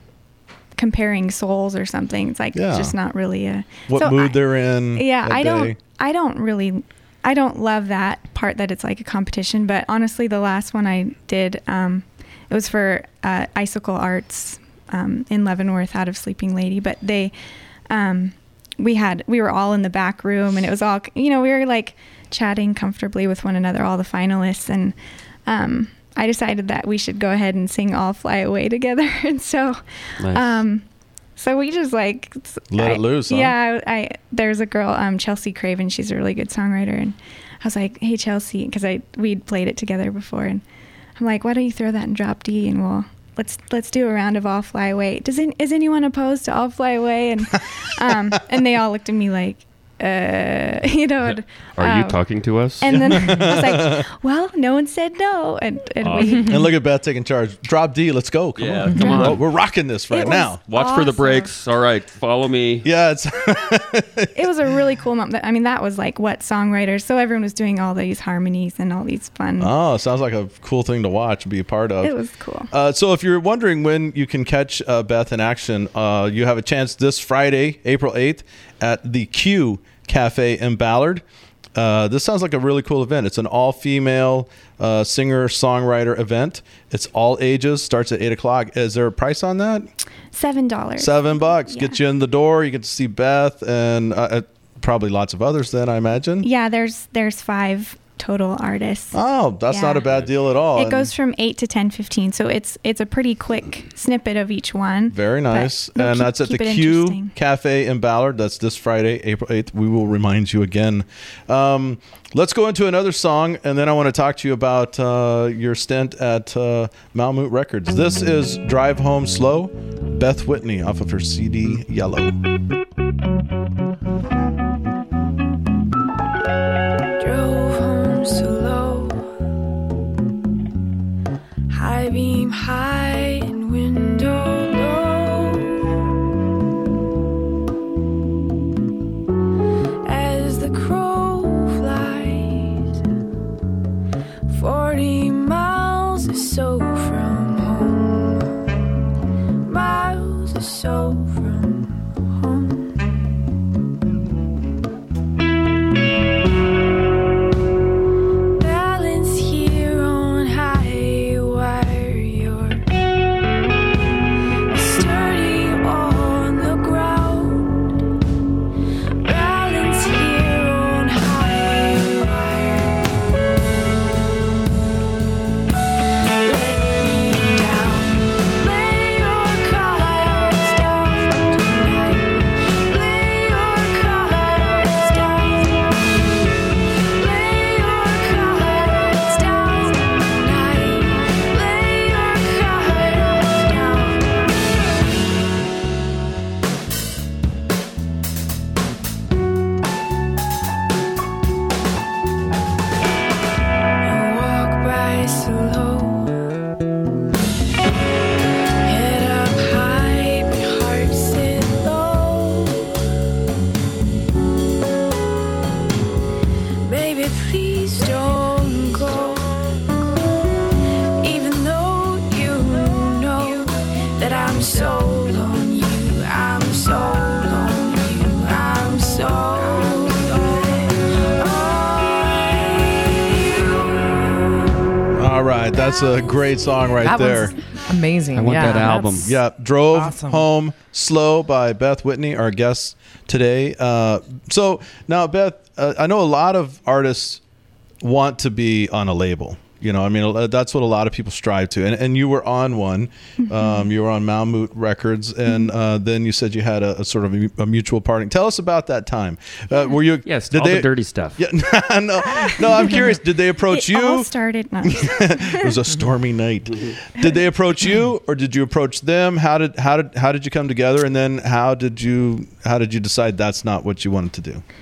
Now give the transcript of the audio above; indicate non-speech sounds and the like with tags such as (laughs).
comparing souls or something. It's like Yeah. it's just not really a what So mood I- they're in? yeah that i day? don't i don't really i don't love that part that it's like a competition but honestly the last one i did um it was for uh, icicle arts um, in leavenworth out of sleeping lady but they um we had we were all in the back room and it was all you know we were like chatting comfortably with one another all the finalists and um i decided that we should go ahead and sing all fly away together (laughs) and so Nice. um so we just like s- Let I- it loose, huh? Yeah, I, I there's a girl, um, Chelsea Craven. She's a really good songwriter, and I was like, "Hey, Chelsea," because I we'd played it together before, and I'm like, "Why don't you throw that in drop D and we'll." Let's let's do a round of all fly (laughs) away. Does an- is anyone opposed to all fly away? And um, and they all looked at me like, uh, (laughs) you know. And, Are you um, talking to us? And then I was (laughs) (laughs) like, well, no one said no, and and we and look at Beth taking charge. Drop D, let's go. Come Yeah, on. come on. We're rocking this right It was- now. Watch for the Awesome. breaks. All right, follow me. Yeah, it's (laughs) it was a really cool moment. I mean, that was like what songwriters. So everyone was doing all these harmonies and all these fun. oh, sounds like a cool thing to watch and be a part of. It was cool. Uh, so if you're wondering when you can catch uh, Beth in action, uh, you have a chance this Friday, April 8th, at the Q Cafe in Ballard. Uh, this sounds like a really cool event. It's an all-female uh, singer-songwriter event. It's all ages. Starts at eight o'clock. Is there a price on that? Seven dollars. Seven bucks. Yeah. Get you in the door. You get to see Beth and uh, uh, probably lots of others. Then I imagine. Yeah, there's there's five total artists. Oh, that's not Yeah. a bad deal at all. It And goes from eight to ten fifteen, so it's it's a pretty quick snippet of each one. Very but nice. we'll and keep- that's at the keep it Q interesting. Cafe in Ballard. That's this Friday, April 8th. We will remind you again. Um, let's go into another song, and then I want to talk to you about uh, your stint at uh, Malmute Records. This is Drive Home Slow, Beth Whitney off of her CD Yellow. drove home so low. High beam high and window low. As the crow flies, 40 miles or so from home. Miles or so from home. balance here on high wire. You're sturdy on the ground. Balance here on high wire. Let me down. Lay your cards down tonight. Lay your cards down. Lay your cards down tonight. Lay your cards down. And walk by slow. Head up high, but heart sit low. Baby, please don't go. Even though you know that I'm sold on you, I'm sold on you, I'm sold on you. All right, that's a great song right that there. was amazing. I want yeah, that album. that's- Yeah, drove Awesome. home slow by Beth Whitney, our guest today. Uh, so now, Beth, uh, I know a lot of artists want to be on a label. You know, I mean, uh, that's what a lot of people strive to. And, and you were on one. Mm-hmm. Um, you were on Malmute Records, and uh, then you said you had a, a sort of a, mu- a mutual parting. Tell us about that time. Uh, were you? Yes, all the dirty stuff. Yeah, (laughs) no, no. I'm curious. Did they approach It you? all started. (laughs) No, it was a stormy night. Did they approach you, or did you approach them? How did how did how did you come together, and then how did you how did you decide that's not what you wanted to do?